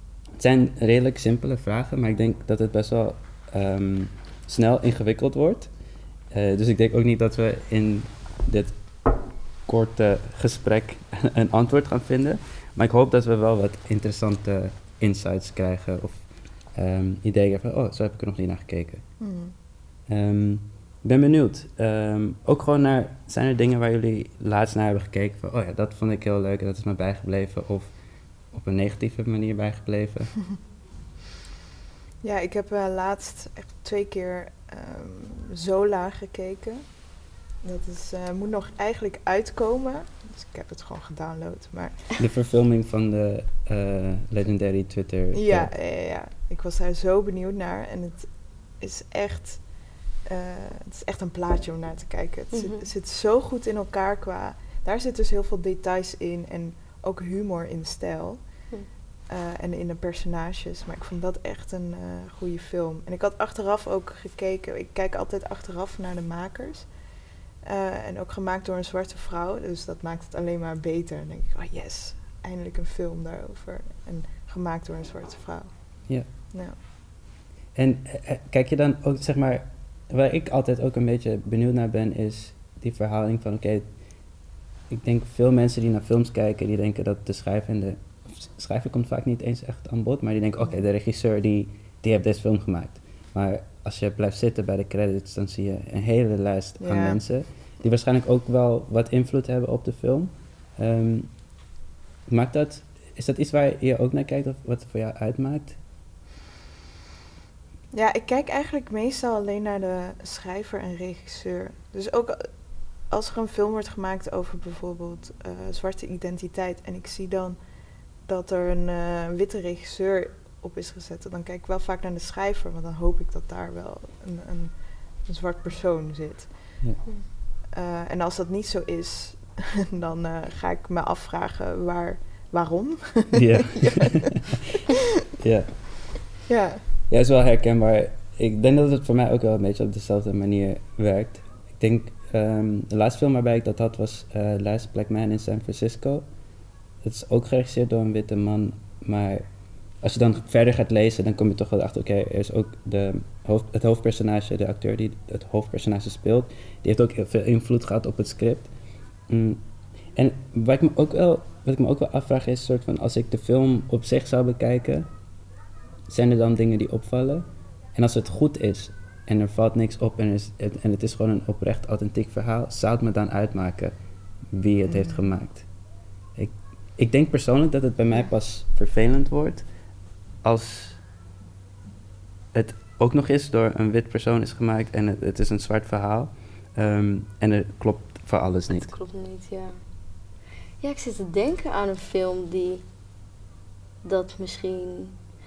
Het zijn redelijk simpele vragen, maar ik denk dat het best wel ehm, snel ingewikkeld wordt. Eh, dus ik denk ook niet dat we in dit korte gesprek een antwoord gaan vinden. Maar ik hoop dat we wel wat interessante insights krijgen of ehm, ideeën van, oh, zo heb ik er nog niet naar gekeken. Ik ben benieuwd. Ehm, ook gewoon naar, zijn er dingen waar jullie laatst naar hebben gekeken van, oh ja, dat vond ik heel leuk en dat is me bijgebleven of op een negatieve manier bijgebleven? Ja, ik heb eh, laatst echt twee keer ehm, Zola gekeken. Dat is, eh, moet nog eigenlijk uitkomen. Dus ik heb het gewoon gedownload. Maar De verfilming van de eh, legendary Twitter. ja, ja, ja, ja, ik was daar zo benieuwd naar. En het is echt, eh, het is echt een plaatje om naar te kijken. Het, zit, Mhm. zit zo goed in elkaar qua... Daar zit dus heel veel details in en ook humor in de stijl. Hm. Eh, en in de personages. Maar ik vond dat echt een eh goede film. En ik had achteraf ook gekeken. Ik kijk altijd achteraf naar de makers. Eh, en ook gemaakt door een zwarte vrouw. Dus dat maakt het alleen maar beter. En dan denk ik, oh yes, eindelijk een film daarover. En gemaakt door een zwarte vrouw. Ja. Nou, En eh, eh, kijk je dan ook, zeg maar, waar ik altijd ook een beetje benieuwd naar ben, is die verhaling van, oké, ik denk veel mensen die naar films kijken, die denken dat de schrijver en de schrijver komt vaak niet eens echt aan bod, maar die denken, oké, de regisseur die, die heeft deze film gemaakt. Maar als je blijft zitten bij de credits, dan zie je een hele lijst aan Ja. mensen die waarschijnlijk ook wel wat invloed hebben op de film. Ehm, maakt dat, is dat iets waar je ook naar kijkt of wat het voor jou uitmaakt? Ja, ik kijk eigenlijk meestal alleen naar de schrijver en regisseur. Dus ook als er een film wordt gemaakt over bijvoorbeeld eh, zwarte identiteit en ik zie dan dat er een eh, witte regisseur op is gezet, dan kijk ik wel vaak naar de schrijver, want dan hoop ik dat daar wel een, een, een zwart persoon zit. Ja. Eh, en als dat niet zo is, dan ga ik me afvragen waar, waarom. Ja. ja. Ja. Ja, is wel herkenbaar. Ik denk dat het voor mij ook wel een beetje op dezelfde manier werkt. Ik denk, ehm, de laatste film waarbij ik dat had was eh Last Black Man in San Francisco. Het is ook geregisseerd door een witte man, maar als je dan verder gaat lezen, dan kom je toch wel achter, oké, er is ook de hoofd, het hoofdpersonage, de acteur die het hoofdpersonage speelt, die heeft ook heel veel invloed gehad op het script. Mm. En wat ik, me ook wel, wat ik me ook wel afvraag is, soort van, als ik de film op zich zou bekijken, zijn er dan dingen die opvallen? En als het goed is en er valt niks op en, is, het- en het is gewoon een oprecht authentiek verhaal, zou het me dan uitmaken wie het heeft Mm. gemaakt? Ik, ik denk persoonlijk dat het bij mij pas vervelend wordt als het ook nog eens door een wit persoon is gemaakt en het, het is een zwart verhaal ehm, en er klopt voor alles niet. Het klopt niet, ja. Ja, ik zit te denken aan een film die dat misschien...